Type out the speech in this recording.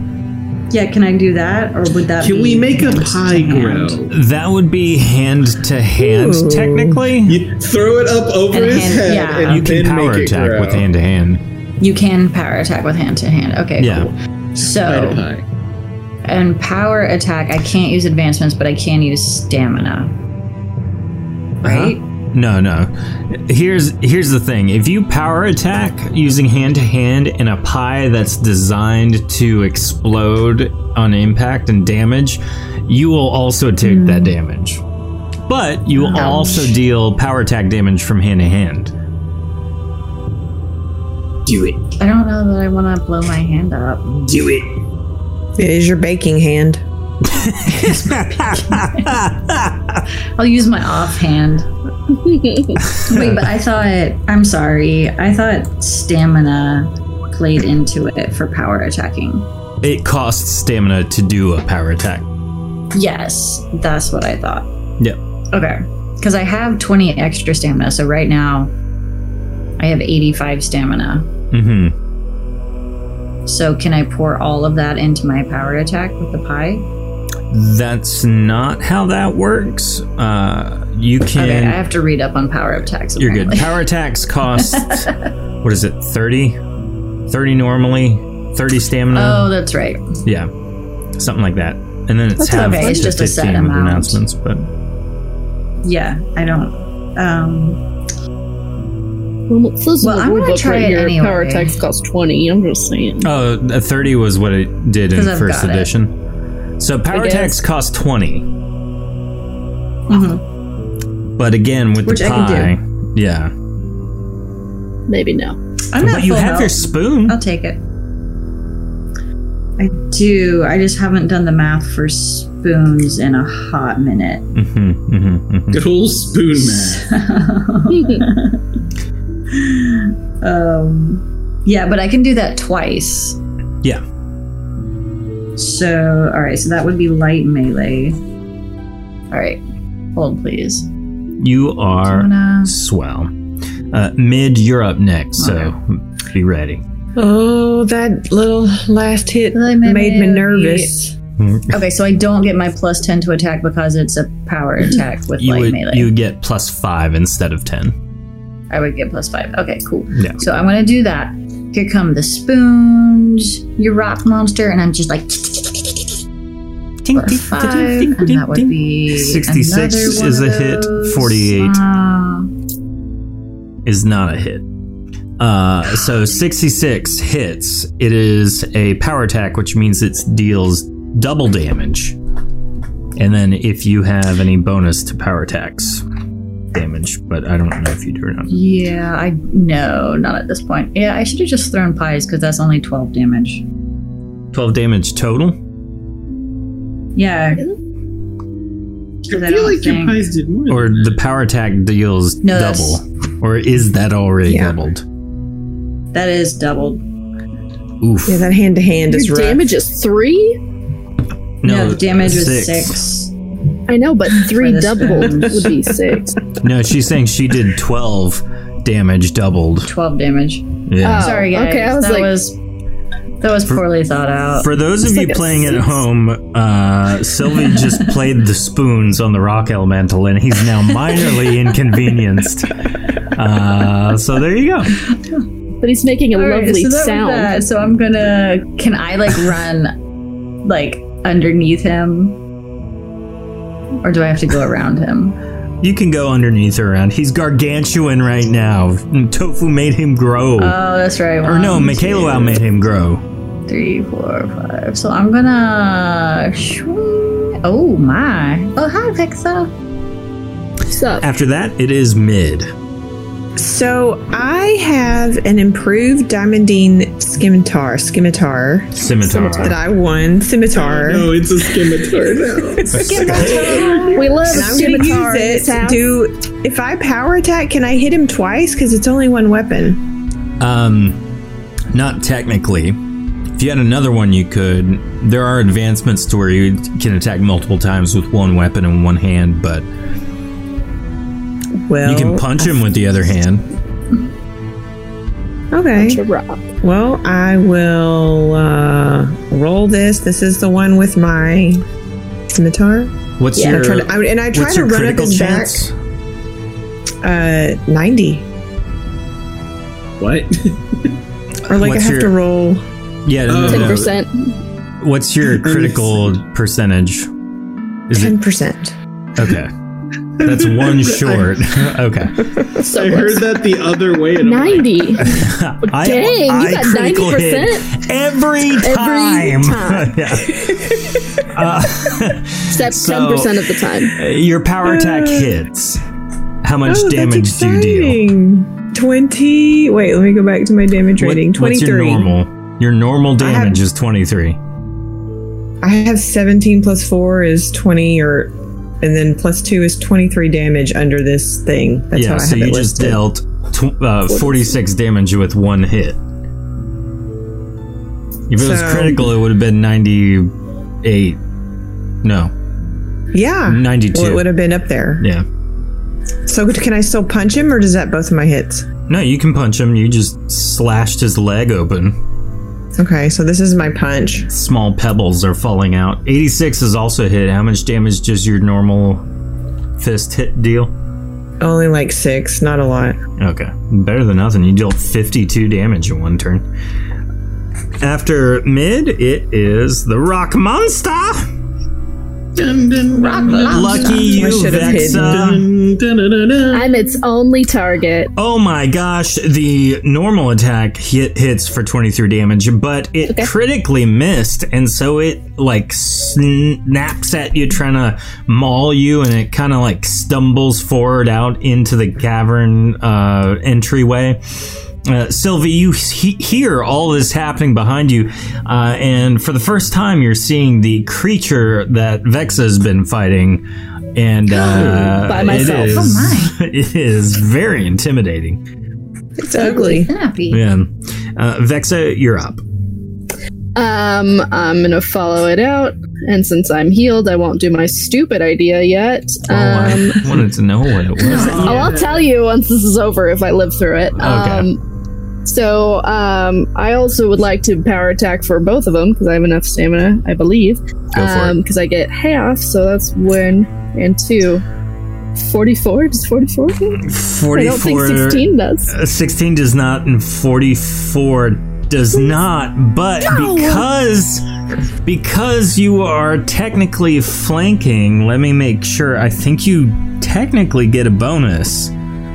Yeah, can I do that, or would that? can be we make a pie grow? hand. That would be hand to hand, Ooh. technically. You throw it up over And his hand- head yeah. and You can then power make it attack grow. with hand to hand. You can power attack with hand to hand. Okay. Yeah. Cool. Pie to So pie. and power attack, I can't use advancements, but I can use stamina. Uh-huh. Right. Huh? No, no. Here's here's the thing. If you power attack using hand to hand in a pie that's designed to explode on impact and damage, you will also take that Mm. damage. But you will also deal power attack damage from hand to hand. Do it. I don't know that I want to blow my hand up. Do it. It is your baking hand. I'll use my offhand. Wait, but I thought. I'm sorry. I thought stamina played into it for power attacking. It costs stamina to do a power attack. Yes, that's what I thought. Yep. Okay. Because I have 20 extra stamina, so right now I have 85 stamina. Mm-hmm. So can I pour all of that into my power attack with the pie? That's not how that works. Uh, you can. Okay, I have to read up on power attacks. You're good. apparently. Power attacks cost what is it? 30? 30 normally, 30 stamina. Oh, that's right. Yeah. Something like that. And then it's That's half okay, it's to just a set 15 with amount. announcements, but Yeah, I don't. Um, Well, it says in Well, the I'm gonna rulebook try right it here, anyway. Power attacks cost 20. I'm just saying. oh, a 30 was what it did in 'Cause I've first got it. edition. So power guess. attacks cost 20. Mm-hmm. But again, with Which the I can pie, yeah. Maybe no. I'm not. But you full have your health. Uh, spoon. I'll take it. I do. I just haven't done the math for spoons in a hot minute. hmm hmm hmm Good old spoon man. Um, yeah, but I can do that twice. Yeah. So, all right. So that would be light melee. All right. Hold, please. You are Gonna- swell. Uh, Mid, you're up next, so be ready. Oh, that little last hit Really made, made me me- nervous. Okay, so I don't get my plus ten to attack because it's a power attack with You light would melee. you would get plus five instead of ten. I would get plus five. Okay, cool. Yeah. So I'm gonna do that. Here come the spoons, your rock monster, and I'm just like for five, and that would be 66 another one is of a hit, those. 48. Ah, Is not a hit. Uh, so sixty six hits. It is a power attack, which means it deals double damage. And then if you have any bonus to power attacks damage, but I don't know if you do or not. yeah, I no, not at this point. Yeah, I should have just thrown pies because that's only twelve damage. Twelve damage total. Yeah. 'Cause I don't feel like your think- pies did more. Or the power attack deals No, that's- double. Or is that already Yeah. doubled? that is doubled. Oof. Yeah, that hand to hand is Your rough. damage is three? No, the damage was six. six. I know, but three the doubled spoons. would be six. No, she's saying she did 12 damage doubled. 12 damage. Yeah. Oh, Sorry, guys. Okay, I was that like, was that was poorly thought out. For those of It's you like a playing at six. home, uh, Sylvie just played the spoons on the rock elemental and he's now minorly inconvenienced. Uh, so there you go. but he's making a All right, lovely so that was sound. that. So I'm gonna. Can I like run like underneath him, or do I have to go around him? You can go underneath her around. He's gargantuan right now. Tofu made him grow. Oh, that's right. or no, One, Michaela two, made him grow. Three, four, five. So I'm gonna. shwing. Oh my! Oh hi, Pixel. Sup? After that, it is mid. So I have an improved diamondine scimitar, scimitar Scimitar. that I won, scimitar. No, it's a scimitar now. We love And I'm gonna scimitar use in this it. house. Do if I power attack, can I hit him twice? Because it's only one weapon. Um, not technically. If you had another one, you could. There are advancements to where you can attack multiple times with one weapon in one hand, but Well, you can punch him with the other hand. Okay. To rock. Well, I will uh, roll this. This is the one with my scimitar. What's I your try to- I- and I try what's to your run up critical his chance? back. Uh, Ninety, what? or like What's I have your- to roll. Yeah, no, Uh, no, no. 10%. What's your critical percentage? Is it Ten percent. okay? That's one short. okay, So I heard that the other way. and I'm like, 90. I, Dang, you got critical hit every time. time. Yeah. Uh, Except So- 10% of the time. Uh, Your power attack Uh, hits. How much damage do you deal? deal? Oh, Twenty. Wait, let me go back to my damage What- rating. what's your Twenty-three. normal? Your normal I have- damage is 23. I have seventeen plus four is twenty, or and then plus two is twenty-three damage under this thing. That's how yeah, I so have you it just dealt listed. tw- uh, 46 damage with one hit. If it was So- critical, it would have been 98. No. Yeah. 92. Ah, Well, it would have been up there. yeah. So can I still punch him, or does that both of my hits? No, you can punch him. You just slashed his leg open. Okay, so this is my punch. Small pebbles are falling out. 86 is also hit. How much damage does your normal fist hit deal? Only like six, not a lot. Okay. Better than nothing. You deal 52 damage in one turn. After mid, it is the Rock Monster. Lucky you, I should've Vexa. I'm its only target. Oh my gosh, the normal attack hit, hits for 23 damage, but it critically missed, and so it like snaps at you, trying to maul you, and it kind of like stumbles forward out into the cavern uh, entryway. Uh, Sylvie, you he- hear all this happening behind you, uh, and for the first time, you're seeing the creature that Vexa's been fighting, and uh, By myself. It is, Oh it is very intimidating. It's ugly. Snappy. Man, uh, Vexa, you're up. Um, I'm gonna follow it out, and since I'm healed, I won't do my stupid idea yet. Oh, Um, I wanted to know what it was. Oh, I'll tell you once this is over if I live through it. Um, so um, I also would like to power attack for both of them because I have enough stamina, I believe. Go for it. Because I get half, so that's one and two. 44? Does 44 hit? I don't think 16 does. Uh, 16 does not and 44 does not but because because you are technically flanking let me make sure i think you technically get a bonus